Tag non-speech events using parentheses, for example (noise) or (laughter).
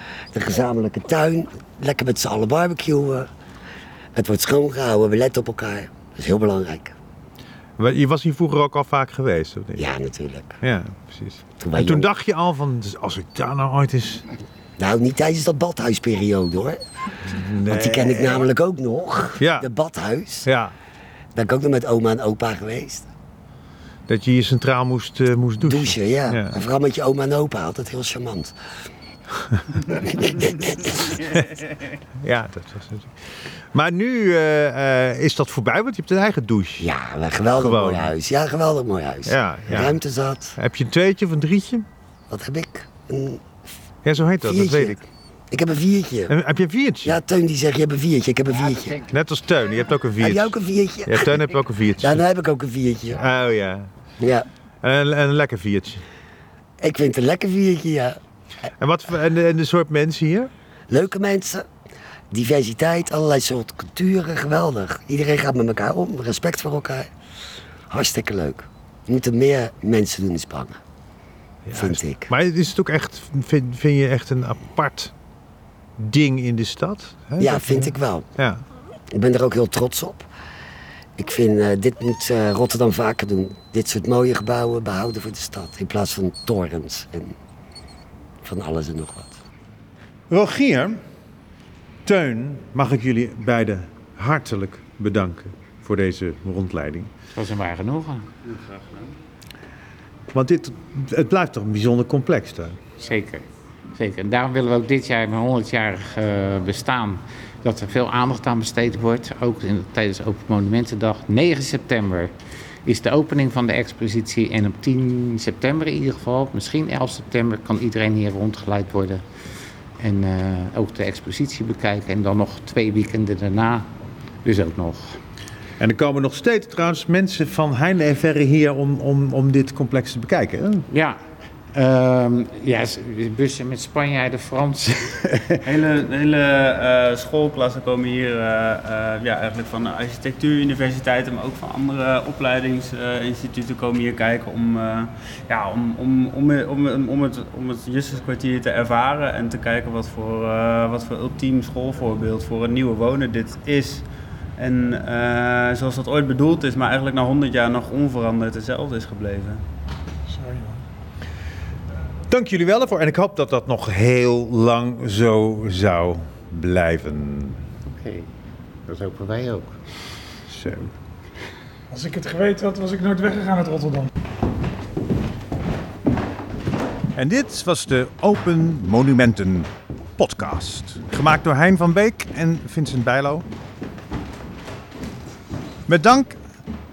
de gezamenlijke tuin, lekker met z'n allen barbecuen. Het wordt schoongehouden, we letten op elkaar. Dat is heel belangrijk. Maar Je was hier vroeger ook al vaak geweest, of niet? Ja, natuurlijk. Ja, precies. Toen En toen jong- dacht je al van, dus als ik daar nou ooit eens... Nou, niet tijdens dat badhuisperiode hoor. Want die ken ik namelijk ook nog. Ja. De badhuis. Ja, Ben ik ook nog met oma en opa geweest. dat je hier centraal moest, eh, moest douchen. Douchen, ja. Ja. En vooral met je oma en opa, altijd heel charmant. (laughs) Ja, dat was het. Maar nu eh, eh, is dat voorbij, want je hebt een eigen douche. Ja, een geweldig Gewoon. mooi huis. Ja, geweldig mooi huis. Ja, ja. Ruimte zat. Heb je een tweetje of een drietje? Wat heb ik? Een Ja, zo heet dat, dat weet ik. Ik heb een viertje. En heb je een viertje? Ja, Teun die zegt, je hebt een viertje. Ik heb een viertje. Net als Teun, je hebt ook een Heb viertje. jij ook een viertje? Ja, Teun heeft ook een viertje. Ja, dan heb ik ook een viertje. Oh ja. Ja. En een, en een lekker viertje. Ik vind het een lekker viertje, ja. En, wat, voor- en, de, en de soort mensen hier? Leuke mensen. Diversiteit, allerlei soorten culturen, geweldig. Iedereen gaat met elkaar om, respect voor elkaar. Hartstikke leuk. We moeten meer mensen doen in Spangen. vind ik. Maar is het ook echt, vind, vind je echt een apart ding in de stad? Hè? Ja, Dat- vind ik wel. Ja. Ik ben er ook heel trots op. Ik vind, eh, dit moet eh, Rotterdam vaker doen. Dit soort mooie gebouwen behouden voor de stad. In plaats van torens en van alles en nog wat. Rogier, Teun, mag ik jullie beiden hartelijk bedanken voor deze rondleiding. Het was een waar genoegen. Want dit, het blijft toch een bijzonder complex, Teun? Zeker. Zeker. En daarom willen we ook dit jaar, mijn 100-jarig eh, bestaan, dat er veel aandacht aan besteed wordt. Ook in, tijdens Open Monumentendag. 9 september is de opening van de expositie. En op 10 september in ieder geval, misschien 11 september, kan iedereen hier rondgeleid worden. En eh, ook de expositie bekijken. En dan nog twee weekenden daarna. Dus ook nog. En er komen nog steeds trouwens mensen van heinde en verre hier om, om, om dit complex te bekijken. hè? Ja, ehm, ja bussen met Spanjaarden, Frans. (laughs) Hele, hele eh, schoolklassen komen hier eh, eh, ja, eigenlijk van architectuuruniversiteiten, maar ook van andere opleidingsinstituten komen hier kijken om, ja, om, om, om, om, om, het, om het te ervaren en te kijken wat voor, wat voor ultiem schoolvoorbeeld voor een nieuwe wonen dit is. En zoals dat ooit bedoeld is, maar eigenlijk na 100 jaar nog onveranderd hetzelfde is gebleven. Dank jullie wel ervoor. En ik hoop dat dat nog heel lang zo zou blijven. Oké, dat hopen wij ook. Zo. Als ik het geweten had, was ik nooit weggegaan uit Rotterdam. En dit was de Open Monumenten podcast. Gemaakt door Hein van Beek en Vincent Bijlo. Met dank